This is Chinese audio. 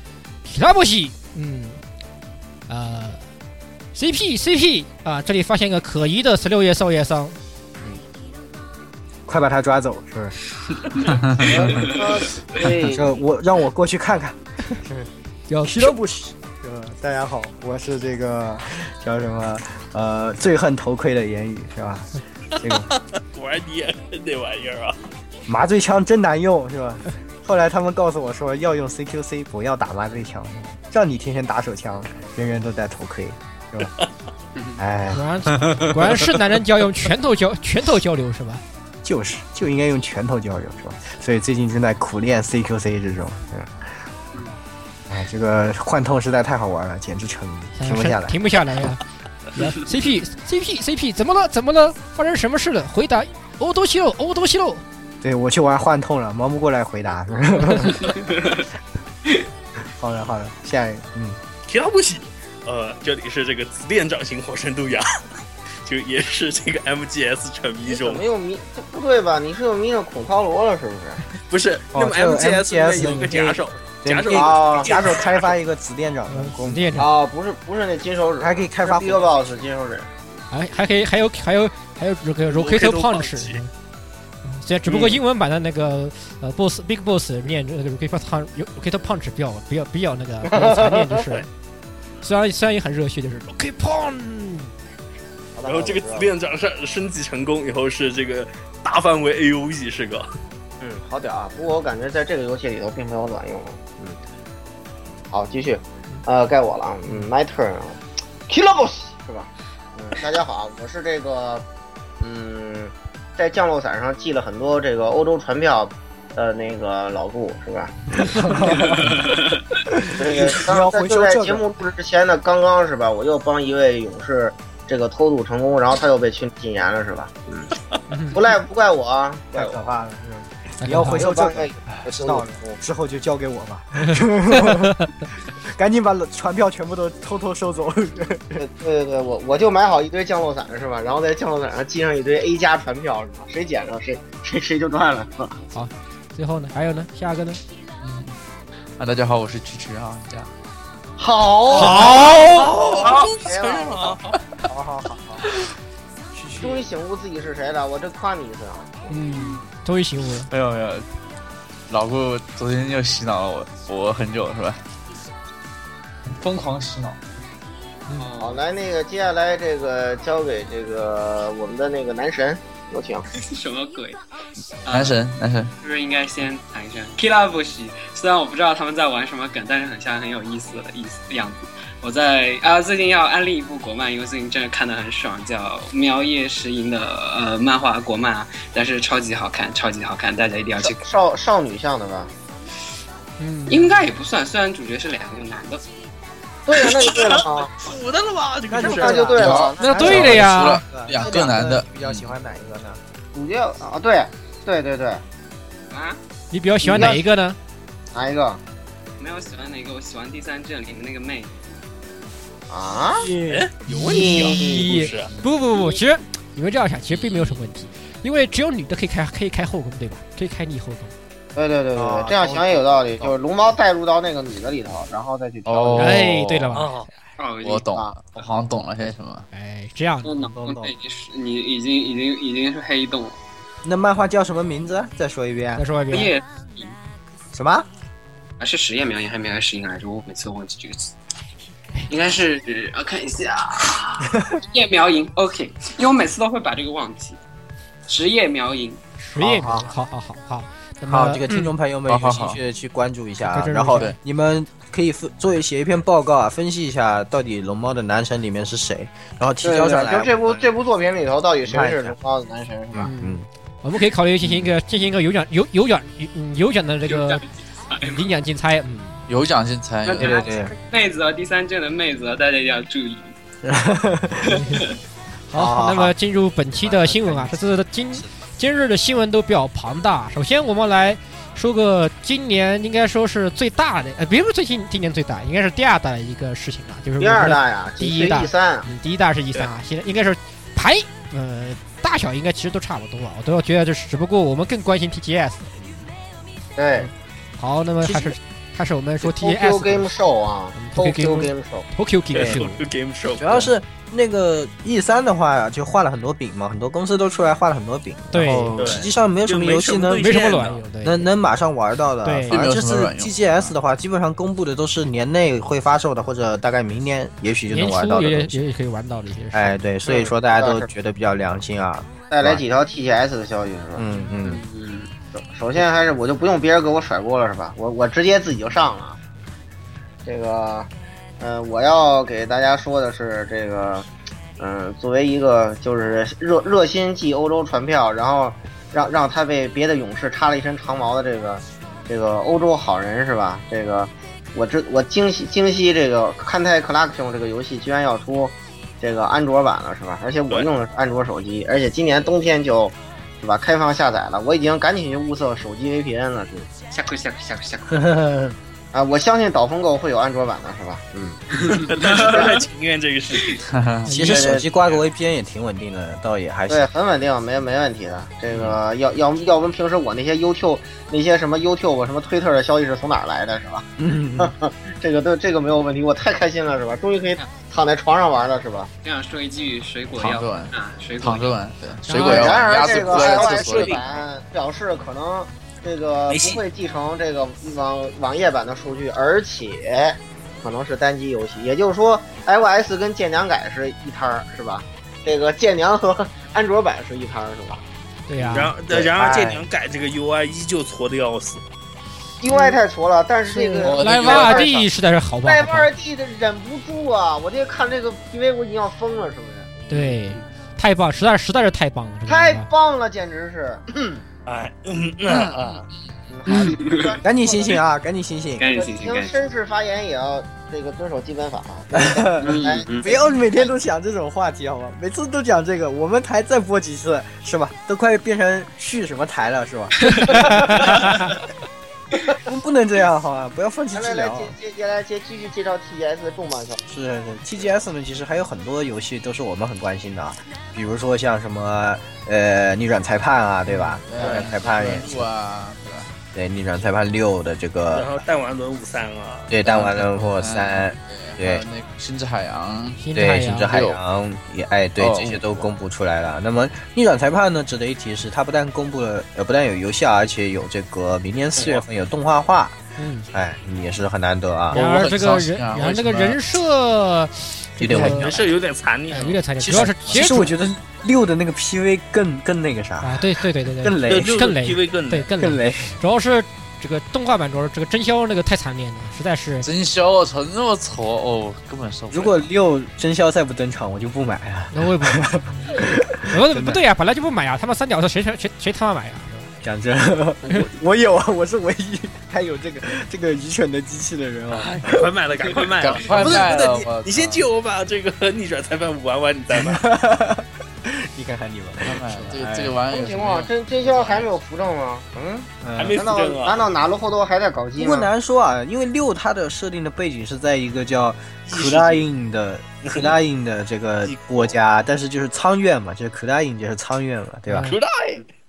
皮拉波西，嗯，呃，CP CP 啊，这里发现一个可疑的十六叶少爷桑，快把他抓走，是不是？对，这我让我过去看看。叫皮罗布什，是吧？大家好，我是这个叫什么？呃，最恨头盔的言语是吧？这个果然你也恨那玩意儿啊！麻醉枪真难用是吧？后来他们告诉我说要用 CQC，不要打麻醉枪，让你天天打手枪，人人都戴头盔是吧？哎，果然果然是男人就要用拳头 交拳头交流是吧？就是就应该用拳头交流是吧？所以最近正在苦练 CQC 这种，是吧？哎，这个幻痛实在太好玩了，简直沉迷，停不下来。嗯停不下来 呀、CP CP CP 怎么了？怎么了？发生什么事了？回答欧多西洛，欧多西洛。对我去玩幻痛了，忙不过来回答。是 吧好的好的，下一个，嗯，提拉布喜，呃，这里是这个紫电掌型火神杜亚， 就也是这个 MGS 沉迷你怎哎中么，又迷？这不对吧？你是又迷上孔超罗了是不是？不是，哦那么这个 MGS 里 MGS 面有个你可假以手，对假手你可以啊哦假手开发一个紫电掌的嗯，功能，这样哦，不是不是那金手指，还可以开发第一个 boss 金手指。还还可以，还有还有还有这个 Rocket Rocket Punch， Punch 嗯这只不嗯过英文版的那个呃 Boss Big Boss 念这个 Rocket Punch 有 Rocket Punch 比较比较比较那个比 较残念，就是了虽然虽然也很热血，就是 Rocket Punch。好吧然后这个紫，电掌上升级成功以后是这个大范围 AOE 是个，好嗯，好屌啊！不过我感觉在这个游戏里头并没有卵用。嗯，好，继续，呃，该我了啊，嗯，my turn 啊，kill boss 是吧？嗯，大家好，我是这个，嗯，在降落伞上寄了很多这个欧洲船票的那个老顾 是吧？这个你要刚回收在就在这个节目录制之前呢，刚刚是吧？我又帮一位勇士这个偷渡成功，然后他又被群禁言了是吧？嗯，不赖不怪我啊，不太怪可我。怕了。是吧那你要看回看收这个，哎我知道了，之后就交给我吧。 赶紧把船票全部都偷偷收走。 对对对，我我就买好一堆降落伞是吧？然后在降落伞上系上一堆 A 加船票是吧？谁捡着谁谁谁就赚了是吧？最后呢？还有呢？下一个呢？啊，大家好，我是迟迟啊，大家好啊，好，谁了？好好好，迟迟终于醒悟自己是谁了，我真夸你一次啊！嗯，终于醒悟了。没有没有，老顾昨天又洗脑了我，我很久是吧？啊疯狂洗脑，好，来那个接下来这个交给这个我们的那个男神，有请。什么鬼？啊男神男神，是不是应该先谈一下 Killa b u s h 虽然我不知道他们在玩什么梗，但是很像很有意思的意思的样子。我在啊，最近要安利一部国漫，因为最近真的看得很爽，叫《喵夜食吟》的呃漫画国漫啊，但是超级好看，超级好看，大家一定要去看。少少少女向的吧？嗯，应该也不算，虽然主角是两个男的，对呀、那就对了啊，土的了吧？这那就那就对了啊。那对了除呀了。两个男的，比较喜欢哪一个呢？主角啊，对对对对，啊，你比较喜欢哪一个呢？哪一个没有喜欢哪个，我喜欢第三卷里面那个妹。啊？有问题啊！咦不是啊，不不不不，其实你们这样想，其实并没有什么问题，因为只有女的可以开可以开后宫，对吧？可以开逆后宫。对对对对对啊，这样想也有道理，就是龙猫带入到那个女的里头，然后再去挑哦。哎，对了吧？哦，我懂啊了，我好像懂了些什么。哎，这样的我脑懂懂洞已经是你已经已经已经是黑洞了。那漫画叫什么名字？再说一遍再。说一遍，啊夜什么？啊，是实验苗也还没有实验来着，我每次都忘记这个词，应该是呃，看一下啊，职业苗营，OK，因为我每次都会把这个忘记。职业苗营，实验好好好好好好。那么好，这个听众朋友们嗯有兴趣去关注一下好啊好。好然后对你们可以分作为写一篇报告啊，分析一下到底龙猫的男神里面是谁，然后提对交对上对，来。就这部这部作品里头到底谁看一是下龙猫的男神是吧？嗯，我们可以考虑进行一个进行一个有奖有有奖嗯有奖的这个领奖竞猜，嗯，有奖竞猜，对对对对，妹子哦，第三卷的妹子哦，大家一定要注意。好好，好那么进入本期的新闻啊，这次的今今日的新闻都比较庞大。首先，我们来说个今年应该说是最大的，呃，别说最近今年最大，应该是第二大的一个事情啊，就是我第们二的，大呀，第一大第三啊，嗯，第一大是一三啊，现在应该是排，呃，大小应该其实都差不多啊，我都要觉得就是，只不过我们更关心 TGS。对好，那么其实还是还是我们说，Tokyo TGS Game Show 啊嗯，Tokyo Tokyo Game Show， Tokyo Game 对 Show， ，Tokyo Game Show，主要是那个 E 三的话，就画了很多饼嘛，很多公司都出来画了很多饼，对然后对实际上没有什么游戏能就没什么见的卵用，对能能马上玩到的。对反而这次并没有什么卵用 TGS 的话，基本上公布的都是年内会发售的，或者大概明年也许就年能玩初到的也东西。也也可以玩到的一些事。哎，对，所以说大家都觉得比较良心啊。带来几条 TGS 的消息是吧？嗯嗯，嗯，首先还是我就不用别人给我甩锅了是吧？我我直接自己就上了。啊这个，呃，我要给大家说的是这个，嗯、作为一个就是热热心寄欧洲传票，然后让让他被别的勇士插了一身长毛的这个这个欧洲好人是吧？这个我知我惊喜惊喜这个《看泰 Collection》这个游戏居然要出这个安卓版了是吧？而且我对用的是安卓手机，而且今年冬天就是吧开放下载了，我已经赶紧去物色手机 VPN 了，是下课下课下课下课，啊，我相信导风购会有安卓版的是吧？嗯， 但是不太情愿这个事情。嗯其实手机挂个 VPN 也挺稳定的，倒也还行嗯对，。很稳定，没没问题的。这个要要要问平时我那些 YouTube 那些什么 YouTube 什么推特的消息是从哪儿来的，是吧？嗯， 这个都这个没有问题，我太开心了，是吧？终于可以躺在床上玩了，是吧？这样说一句，水果躺要着玩，啊，水果躺着要玩，对，水果要啊然玩而鸭子这不个在厕所 iOS 里。版表示可能这个没戏不会继承这个网网页版的数据，而且可能是单机游戏，也就是说 iOS 跟舰娘改是一摊儿，是吧？这个舰娘和安卓版是一摊儿，是吧？ 对呀，然后，啊对然而这哎两改这个 UI 依旧挫的要死。 UI 太挫了，但是这个嗯我的 Live 觉得 RD 实在是好棒，外好棒二 D 的忍不住啊！我这看这个 PV 我已经要疯了，是不是？对，太棒，实在实在是太棒嗯了，这个太地方棒了，简直是！哎，嗯嗯啊， 嗯好赶紧醒醒啊，赶紧醒醒！赶紧醒醒，听赶紧绅士发言也要这个遵守基本法啊。嗯嗯不要每天都想这种话题好吗？每次都讲这个，我们台再播几次是吧？都快变成续什么台了是吧？ 我们不能这样好吧？不要放弃来治来来，疗啊接。接接来接继续介绍 TGS 的重磅消息。是是 TGS 呢，其实还有很多游戏都是我们很关心的，啊，比如说像什么呃逆转裁判啊，对吧？嗯逆转裁判也对啊，对吧？对逆转裁判六的这然个后弹丸轮舞三啊，对弹丸论破三，对还有那个星之海洋，新嗯之海对，甚至洋，海洋也哎，对哦，这些都公布出来了。那么逆转裁判呢？值得一提是，它不但公布了，呃，不但有游戏啊，而且有这个明年四月份有动画化，嗯，哎，也是很难得啊，然我而很这个伤心人，啊然而为这什个么人设这有点问个题啊人。设有点残哎念。啊有点惨烈，其主实要是其实主我觉得六的那个 PV 更更那个啥，啊，对对对对对，更对，雷，就是更雷 PV 更对雷，更更累，雷。主要是这个动画版主要是这个真宵那个太惨烈了，实在 是真香！我操，那啊么挫哦，根本受不了。如果六真宵再不登场，我就不买啊了。那我也不 买。我说不对呀、啊本来就不买呀、他们三屌丝谁谁谁谁他妈买呀、 啊讲真，我我有 啊，我是唯一还有这个这个愚蠢的机器的人啊。赶快卖了，赶快卖了赶，快不是卖了不是我操你你先借我把这个逆转裁判五玩完，你再买。你看看你们，这个这个玩意什么情儿有什么况？用？真真宵还没有扶正吗？嗯，嗯哎还没难道扶正啊难道哪路后头还在搞基不过吗？难说啊，因为六它的设定的背景是在一个叫世 k u 纪 d a i n 的 k u d a i n 的这个国家，但是就是苍院嘛，就是 k u d a i n 就是苍院嘛，对吧？嗯出来，